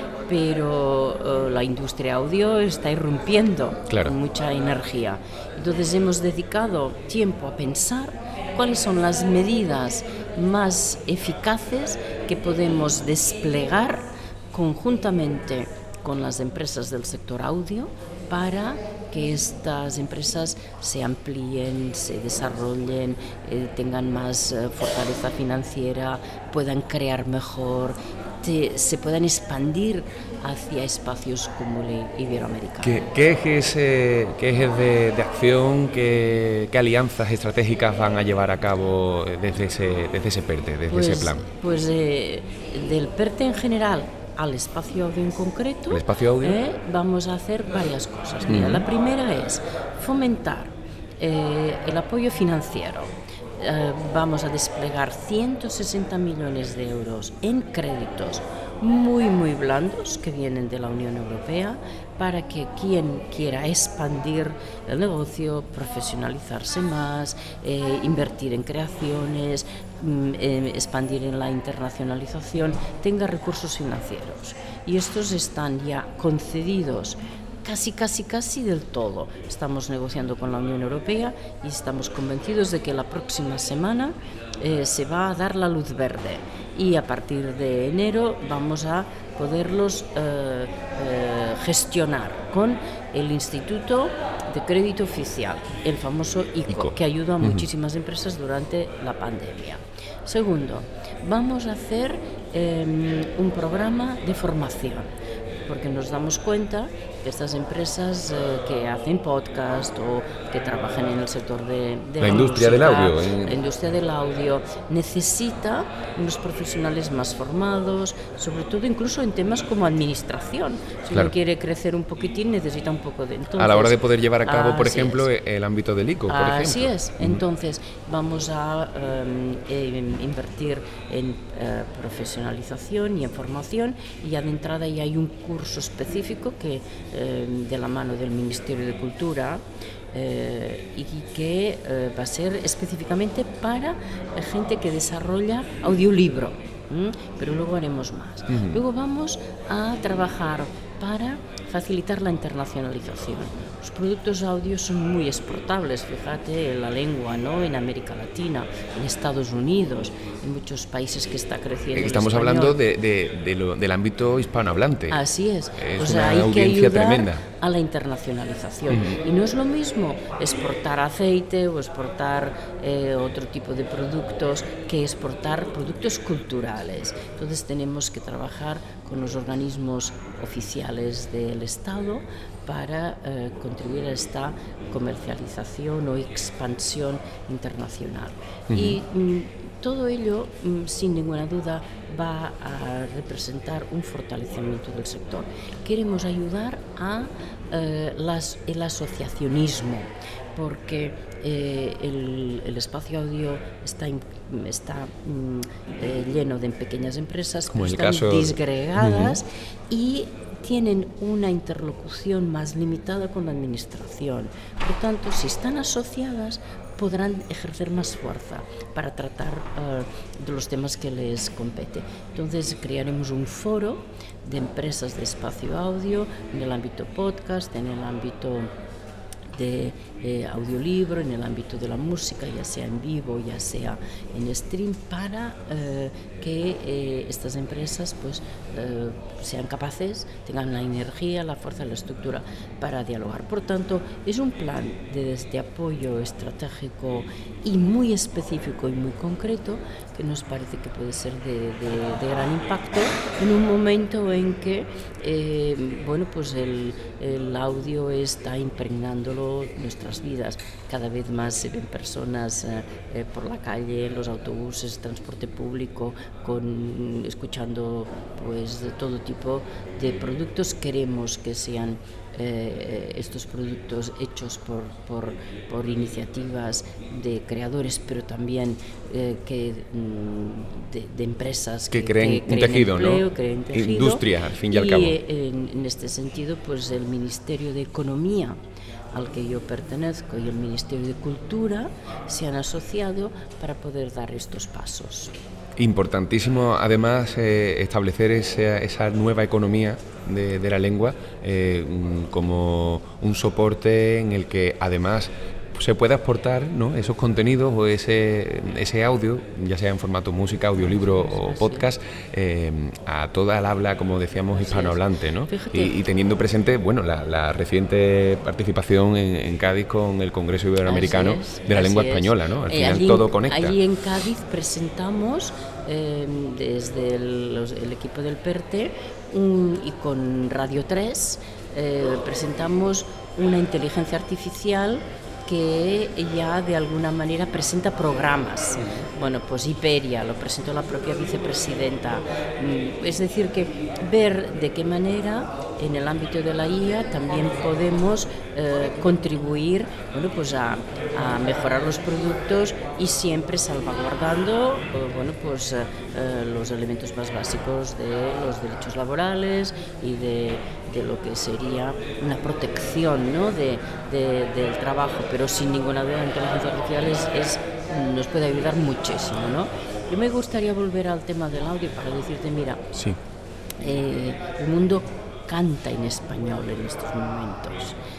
pero la industria audio está irrumpiendo con mucha energía. Entonces hemos dedicado tiempo a pensar cuáles son las medidas más eficaces que podemos desplegar conjuntamente con las empresas del sector audio para que estas empresas se amplíen, se desarrollen, eh, tengan más eh, fortaleza financiera, puedan crear mejor, se puedan expandir hacia espacios como el iberoamericano. ¿Qué, qué ejes, eh, qué ejes de, de, acción, qué, qué, alianzas estratégicas van a llevar a cabo desde ese, desde ese PERTE, desde pues, ese plan? Pues eh, del PERTE en general al espacio audio en concreto, ¿El espacio audio? Eh, vamos a hacer varias cosas. Mira, La primera es fomentar eh, el apoyo financiero. Eh, vamos a desplegar 160 millones de euros en créditos muy, muy blandos que vienen de la Unión Europea para que quien quiera expandir el negocio, profesionalizarse más, eh, invertir en creaciones, mm, eh, expandir en la internacionalización, tenga recursos financieros. Y estos están ya concedidos casi, casi, casi del todo. Estamos negociando con la Unión Europea y estamos convencidos de que la próxima semana eh, se va a dar la luz verde y a partir de enero vamos a poderlos eh, eh, gestionar con el Instituto de Crédito Oficial, el famoso ICO, que ayuda a muchísimas empresas durante la pandemia. Segundo, vamos a hacer em, un programa de formación porque nos damos cuenta estas empresas eh, que hacen podcast o que trabajan en el sector de, de la, industria del audio, eh. la industria del audio necesita unos profesionales más formados, sobre todo incluso en temas como administración. Si uno quiere crecer un poquitín necesita un poco de entonces, a la hora de poder llevar a cabo, por ejemplo, es. el ámbito del ICO, por así ejemplo. es. Entonces vamos a eh, invertir en uh, profesionalización y en formación y ya de entrada ya hay un curso específico que eh, de la mano del Ministerio de Cultura eh, y que eh, va a ser específicamente para gente que desarrolla audiolibro, pero luego haremos más. Uh -huh. Luego vamos a trabajar para facilitar la internacionalización. Los productos audio son muy exportables, fíjate, la lengua, ¿no? En América Latina, en Estados Unidos, en muchos países que está creciendo. Estamos el hablando de, de, de lo, del ámbito hispanohablante. Así es. Es o sea, una hay que audiencia ayudar tremenda. a la internacionalización. Y no es lo mismo exportar aceite o exportar eh, otro tipo de productos que exportar productos culturales. Entonces tenemos que trabajar con los organismos oficiales del Estado para eh, contribuir a esta comercialización o expansión internacional. Uh -huh. Y mm, todo ello, mm, sin ninguna duda, va a representar un fortalecimiento del sector. Queremos ayudar a eh, las, el asociacionismo, porque eh, el, el, espacio audio está, está mm, eh, lleno de pequeñas empresas que están caso... disgregadas uh -huh. y tienen una interlocución más limitada con la administración. Por tanto, si están asociadas, podrán ejercer más fuerza para tratar uh, de los temas que les compete. Entonces crearemos un foro de empresas de espacio audio en el ámbito podcast, en el ámbito de eh, audiolibro, en el ámbito de la música, ya sea en vivo, ya sea en stream, para eh, que eh, estas empresas pues, sean capaces, tengan la energía, la fuerza, la estructura para dialogar. Por tanto, es un plan de, de apoyo estratégico y muy específico y muy concreto que nos parece que puede ser de gran impacto en un momento en que bueno, pues el, el audio está impregnándolo nuestras vidas. Cada vez más se ven personas eh, eh, por la calle, en los autobuses, transporte público, con, escuchando pues de todo tipo de productos. Queremos que sean eh, estos productos hechos por, por, por, iniciativas de creadores, pero también eh, que, mm, de, de, empresas que, que creen, que creen un tejido, empleo, ¿no? creen tejido. Industria, al fin y al cabo. Y en, en este sentido, pues el Ministerio de Economía al que yo pertenezco y el Ministerio de Cultura se han asociado para poder dar estos pasos. Importantísimo, además, eh, establecer esa, nueva economía de, la lengua eh, como un soporte en el que, además, se pueda exportar ¿no? esos contenidos o ese, ese audio, ya sea en formato música, audiolibro o podcast, eh, a toda el habla, como decíamos, hispanohablante, ¿no? Y, teniendo presente, bueno, la, reciente participación en, Cádiz con el Congreso Iberoamericano de la Lengua Española, ¿no? Al eh, final todo conecta. Allí en Cádiz presentamos eh, desde el, equipo del PERTE y con Radio 3 presentamos una inteligencia artificial que ya de alguna manera presenta programas. Bueno, pues Iberia lo presentó la propia vicepresidenta. Mm, es decir, que ver de qué manera en el ámbito de la IA también podemos eh, contribuir bueno, pues a, mejorar los productos y siempre salvaguardando eh, bueno, pues, eh, los elementos más básicos de los derechos laborales y de, de lo que sería una protección ¿no? de, del trabajo, pero sin ninguna duda la inteligencia artificial es, nos puede ayudar muchísimo. ¿no? Yo me gustaría volver al tema del audio para decirte, mira, sí. el mundo canta en español en estos momentos.